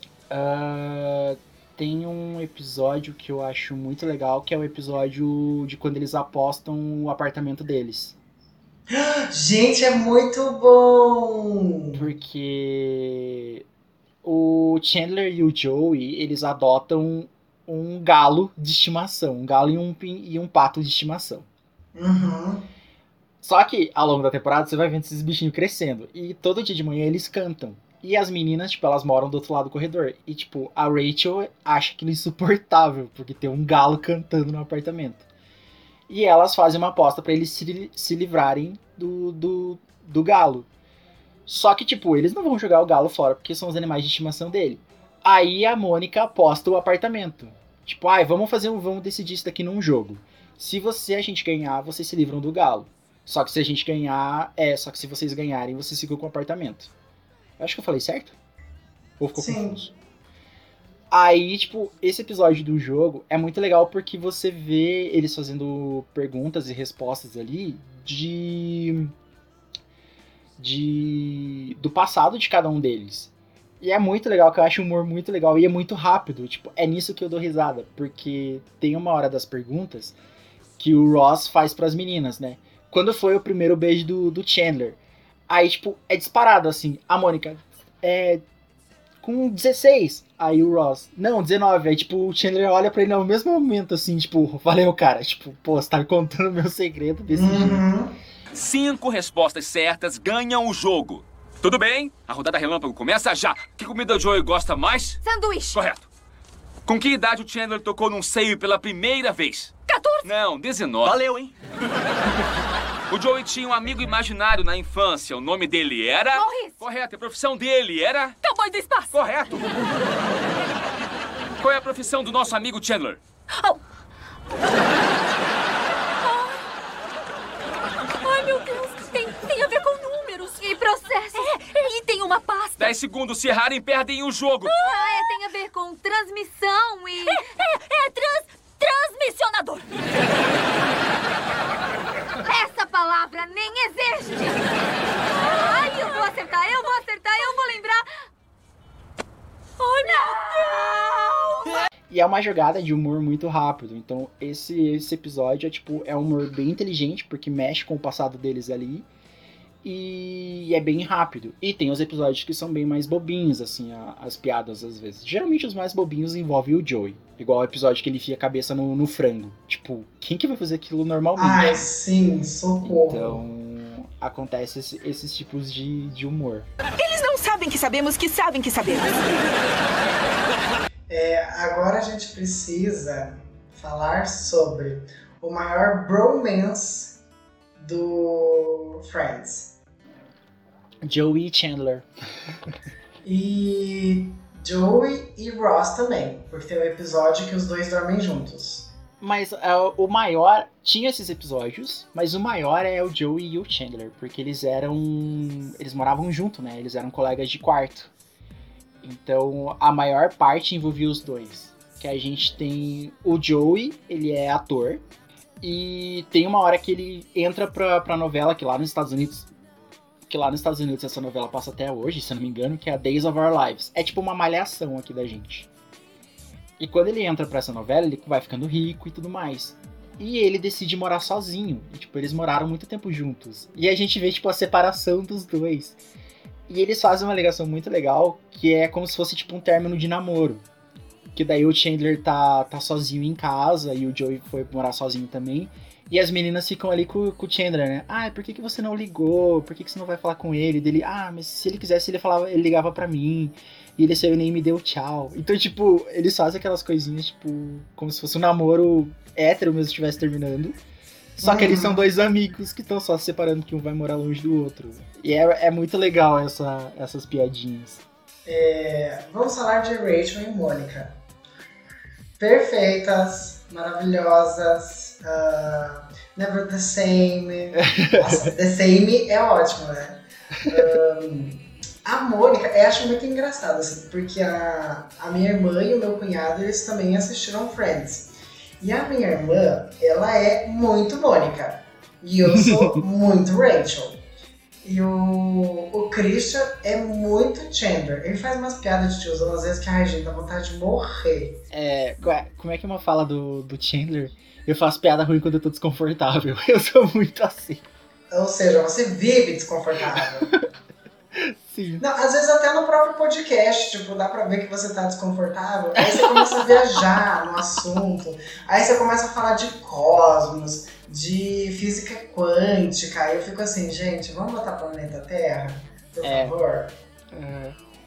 Ah, tem um episódio que eu acho muito legal, que é o episódio de quando eles apostam o apartamento deles. gente, é muito bom. Porque o Chandler e o Joey, eles adotam um galo de estimação. Um galo e um, e um pato de estimação. Uhum. Só que, ao longo da temporada, você vai vendo esses bichinhos crescendo. E todo dia de manhã eles cantam. E as meninas, tipo, elas moram do outro lado do corredor. E, tipo, a Rachel acha aquilo insuportável, porque tem um galo cantando no apartamento. E elas fazem uma aposta pra eles se, se livrarem do, do, do galo. Só que, tipo, eles não vão jogar o galo fora, porque são os animais de estimação dele. Aí a Mônica aposta o apartamento. Tipo, ai, vamos fazer um, vamos decidir isso daqui num jogo. Se você a gente ganhar, vocês se livram do galo. Só que se a gente ganhar, é, só que se vocês ganharem, vocês ficam com o apartamento. Acho que eu falei certo? Ou ficou Sim. confuso? Aí, tipo, esse episódio do jogo é muito legal porque você vê eles fazendo perguntas e respostas ali de. de. do passado de cada um deles. E é muito legal, que eu acho o humor muito legal e é muito rápido. Tipo, é nisso que eu dou risada. Porque tem uma hora das perguntas que o Ross faz pras meninas, né? Quando foi o primeiro beijo do, do Chandler? Aí, tipo, é disparado assim. A Mônica, é. Com 16. Aí o Ross, não, 19. Aí, tipo, o Chandler olha pra ele no mesmo momento, assim, tipo, valeu, cara. Tipo, pô, você tá me contando meu segredo desse jeito. Uhum. Cinco respostas certas ganham o jogo. Tudo bem? A rodada relâmpago começa já. Que comida o Joey gosta mais? Sanduíche. Correto. Com que idade o Chandler tocou num seio pela primeira vez? 14. Não, 19. Valeu, hein? O Joey tinha um amigo imaginário na infância. O nome dele era. Maurice. Correto. A profissão dele era. Cowboy do espaço. Correto. Qual é a profissão do nosso amigo Chandler? Ai, meu Deus. Tem, tem a ver com números. E processos. É, e tem uma pasta. 10 segundos. Se errarem, perdem o jogo. Ah, é, tem a ver com transmissão e... É, é, é trans, transmissionador. Essa palavra nem existe. Ai, eu vou acertar, eu vou acertar, eu vou lembrar. Meu Deus! E é uma jogada de humor muito rápido. Então, esse, esse episódio é tipo, é um humor bem inteligente, porque mexe com o passado deles ali. E é bem rápido. E tem os episódios que são bem mais bobinhos, assim, a- as piadas às vezes. Geralmente os mais bobinhos envolvem o Joey. Igual o episódio que ele enfia a cabeça no, no frango. Tipo, quem que vai fazer aquilo normalmente? Ai, sim, socorro. Então, acontece esse- esses tipos de, de humor. Eles não sabem que sabemos que sabem que sabemos. É, agora a gente precisa falar sobre o maior bromance do Friends. Joey Chandler. E Joey e Ross também, porque tem um episódio que os dois dormem juntos. Mas é, o maior. Tinha esses episódios, mas o maior é o Joey e o Chandler, porque eles eram. Eles moravam junto, né? Eles eram colegas de quarto. Então a maior parte envolvia os dois. Que a gente tem o Joey, ele é ator. E tem uma hora que ele entra pra, pra novela, que lá nos Estados Unidos. Que lá nos Estados Unidos essa novela passa até hoje, se eu não me engano, que é a Days of Our Lives. É tipo uma malhação aqui da gente. E quando ele entra pra essa novela, ele vai ficando rico e tudo mais. E ele decide morar sozinho. E, tipo, eles moraram muito tempo juntos. E a gente vê, tipo, a separação dos dois. E eles fazem uma ligação muito legal, que é como se fosse, tipo, um término de namoro. Que daí o Chandler tá, tá sozinho em casa e o Joey foi morar sozinho também. E as meninas ficam ali com, com o Chandler, né? Ah, por que, que você não ligou? Por que, que você não vai falar com ele? Dele, ah, mas se ele quisesse, ele falava, ele ligava pra mim. E ele saiu e nem me deu tchau. Então, tipo, eles fazem aquelas coisinhas, tipo, como se fosse um namoro hétero mesmo estivesse terminando. Só que eles são dois amigos que estão só se separando, que um vai morar longe do outro. E é, é muito legal essa, essas piadinhas. É, vamos falar de Rachel e Mônica. perfeitas, maravilhosas, ah, never the same. Nossa, the same é ótimo, né? Ahn, a Mônica, eu acho muito engraçado, assim, porque a, a minha irmã e o meu cunhado, eles também assistiram Friends. E a minha irmã, ela é muito Mônica. E eu sou muito Rachel. E o, o Christian é muito Chandler. Ele faz umas piadas de tiozão, às vezes, que, ai, gente, dá vontade de morrer. É, como é que é uma fala do, do Chandler? Eu faço piada ruim quando eu tô desconfortável. Eu sou muito assim. Ou seja, você vive desconfortável. Sim. Não, às vezes até no próprio podcast, tipo, dá pra ver que você tá desconfortável. Aí você começa a viajar no assunto. Aí você começa a falar de cosmos, de física quântica. Aí eu fico assim, gente, vamos botar planeta Terra, por É. favor. É,